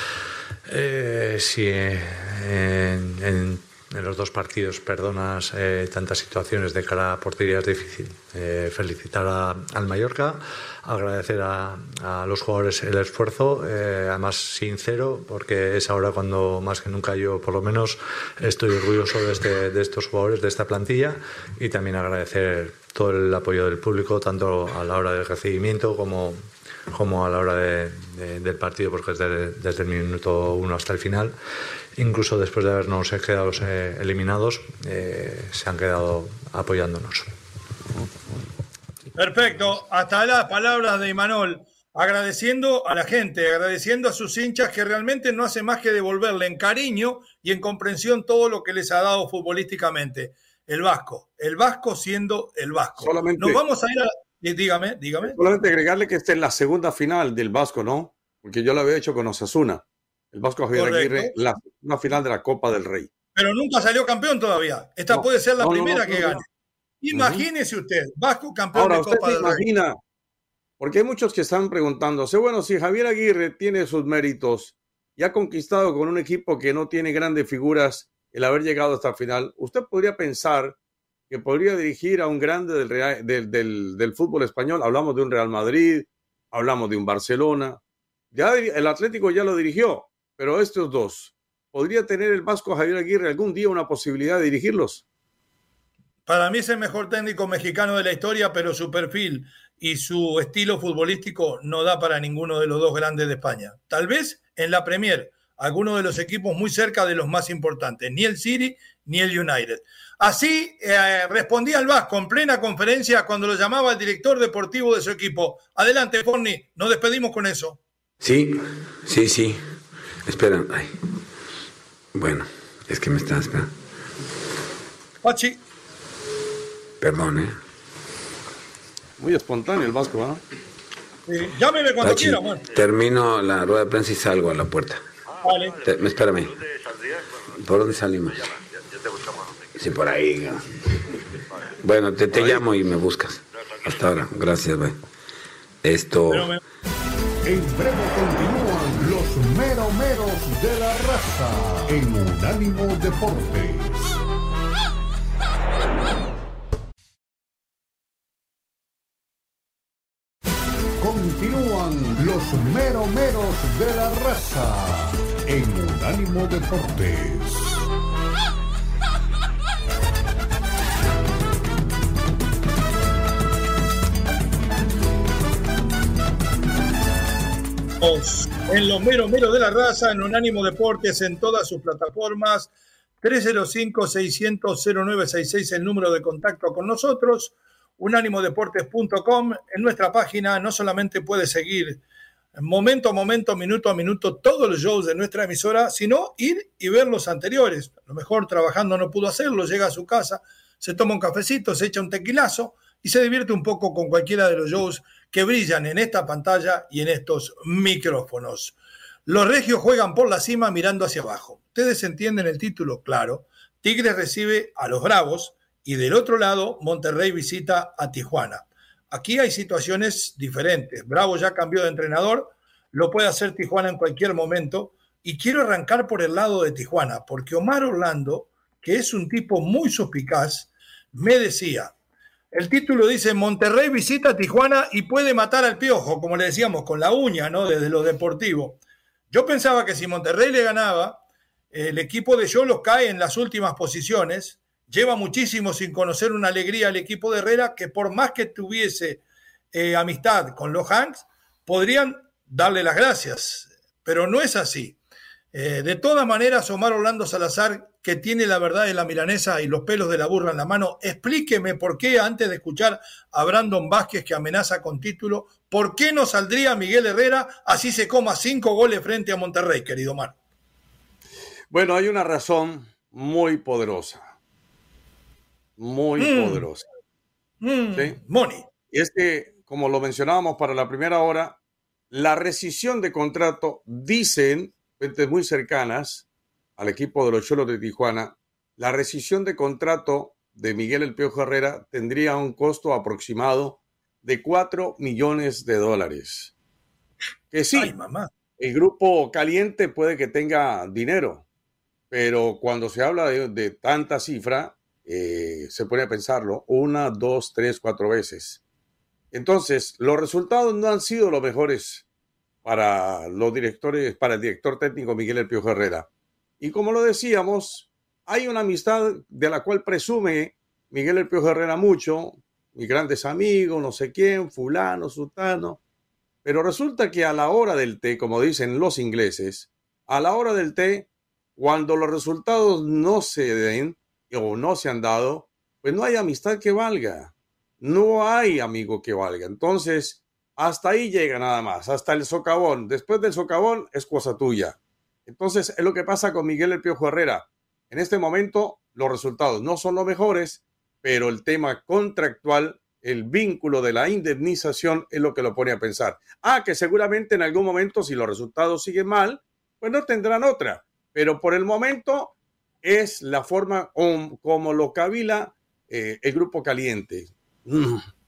si en, en en los dos partidos perdonas eh, tantas situaciones de cara a portería es difícil. Eh, felicitar al Mallorca, agradecer a, los jugadores el esfuerzo, eh, además sincero, porque es ahora cuando más que nunca yo, por lo menos, estoy orgulloso de, este, de estos jugadores, de esta plantilla, y también agradecer todo el apoyo del público, tanto a la hora del recibimiento como, como a la hora del partido, porque es desde el minuto uno hasta el final incluso después de habernos quedado eh, eliminados, eh, se han quedado apoyándonos. Perfecto, hasta las palabras de Imanol, agradeciendo a la gente, agradeciendo a sus hinchas que realmente no hace más que devolverle en cariño y en comprensión todo lo que les ha dado futbolísticamente. El Vasco, el Vasco siendo el Vasco. Solamente, Nos vamos a ir a... Dígame, dígame. Solamente agregarle que esta es la segunda final del Vasco, ¿no? Porque yo la había hecho con Osasuna el Vasco Javier Aguirre, la, una final de la Copa del Rey. Pero nunca salió campeón todavía. Esta puede ser la primera que gane. Imagínese usted, Vasco campeón de Copa del imagina, Porque hay muchos que están preguntándose, bueno, si Javier Aguirre tiene sus méritos y ha conquistado con un equipo que no tiene grandes figuras el haber llegado hasta el final, usted podría pensar que podría dirigir a un grande del, del, del fútbol español. Hablamos de un Real Madrid, hablamos de un Barcelona. Ya el Atlético ya lo dirigió, pero estos dos, ¿podría tener el Vasco Javier Aguirre algún día una posibilidad de dirigirlos? Para mí es el mejor técnico mexicano de la historia, pero su perfil y su estilo futbolístico no da para ninguno de los dos grandes de España. Tal vez en la Premier, alguno de los equipos muy cerca de los más importantes, ni el City ni el United. Así eh, respondía el Vasco en plena conferencia cuando lo llamaba el director deportivo de su equipo. Adelante, Forni, nos despedimos con eso. Sí, sí, sí. Espera, ay. Bueno, es que me estás esperando. Pachi. Perdón, ¿eh? Muy espontáneo el Vasco, ¿ah? ¿eh? llámeme cuando quiera, Juan. Termino la rueda de prensa y salgo a la puerta. Vale. espérame. ¿Por dónde salimos? Sí, por ahí. Bueno, te, te llamo y me buscas. Hasta ahora. Gracias, güey. Esto. En breve continúan los meromeros de la raza en Unánimo Deportes. Continúan los meromeros de la raza en Unánimo Deportes. En los meros meros de la raza, en Unánimo Deportes, en todas sus plataformas. 305-600-0966, el número de contacto con nosotros. Unánimodeportes.com. En nuestra página no solamente puede seguir momento a momento, minuto a minuto, todos los shows de nuestra emisora, sino ir y ver los anteriores. A lo mejor trabajando no pudo hacerlo, llega a su casa, se toma un cafecito, se echa un tequilazo y se divierte un poco con cualquiera de los shows que brillan en esta pantalla y en estos micrófonos. Los regios juegan por la cima mirando hacia abajo. Ustedes entienden el título, claro. Tigres recibe a los Bravos y del otro lado Monterrey visita a Tijuana. Aquí hay situaciones diferentes. Bravo ya cambió de entrenador, lo puede hacer Tijuana en cualquier momento. Y quiero arrancar por el lado de Tijuana, porque Omar Orlando, que es un tipo muy suspicaz, me decía, el título dice Monterrey visita a Tijuana y puede matar al piojo, como le decíamos, con la uña, ¿no? Desde lo deportivo. Yo pensaba que si Monterrey le ganaba, el equipo de Yolos cae en las últimas posiciones. Lleva muchísimo sin conocer una alegría al equipo de Herrera, que por más que tuviese eh, amistad con los Hanks, podrían darle las gracias. Pero no es así. Eh, de todas maneras, Omar Orlando Salazar que tiene la verdad de la milanesa y los pelos de la burra en la mano, explíqueme por qué, antes de escuchar a Brandon Vázquez que amenaza con título, ¿por qué no saldría Miguel Herrera así se coma cinco goles frente a Monterrey, querido Mar? Bueno, hay una razón muy poderosa. Muy mm. poderosa. Mm. Money. Y es que, como lo mencionábamos para la primera hora, la rescisión de contrato, dicen, fuentes muy cercanas, al equipo de los Cholos de Tijuana, la rescisión de contrato de Miguel El Piojo Herrera tendría un costo aproximado de 4 millones de dólares. Que sí, mamá. el grupo caliente puede que tenga dinero, pero cuando se habla de, tanta cifra, eh, se pone a pensarlo una, dos, tres, cuatro veces. Entonces, los resultados no han sido los mejores para los directores, para el director técnico Miguel El Piojo Herrera. Y como lo decíamos, hay una amistad de la cual presume Miguel El Piojo Herrera mucho, mis grandes amigos, no sé quién, fulano, sultano. Pero resulta que a la hora del té, como dicen los ingleses, a la hora del té, cuando los resultados no se den o no se han dado, pues no hay amistad que valga. No hay amigo que valga. Entonces, hasta ahí llega nada más, hasta el socavón. Después del socavón es cosa tuya. Entonces, es lo que pasa con Miguel El Piojo Herrera. En este momento, los resultados no son los mejores, pero el tema contractual, el vínculo de la indemnización es lo que lo pone a pensar. Ah, que seguramente en algún momento, si los resultados siguen mal, pues no tendrán otra. Pero por el momento es la forma como lo cavila eh, el grupo caliente. Mm,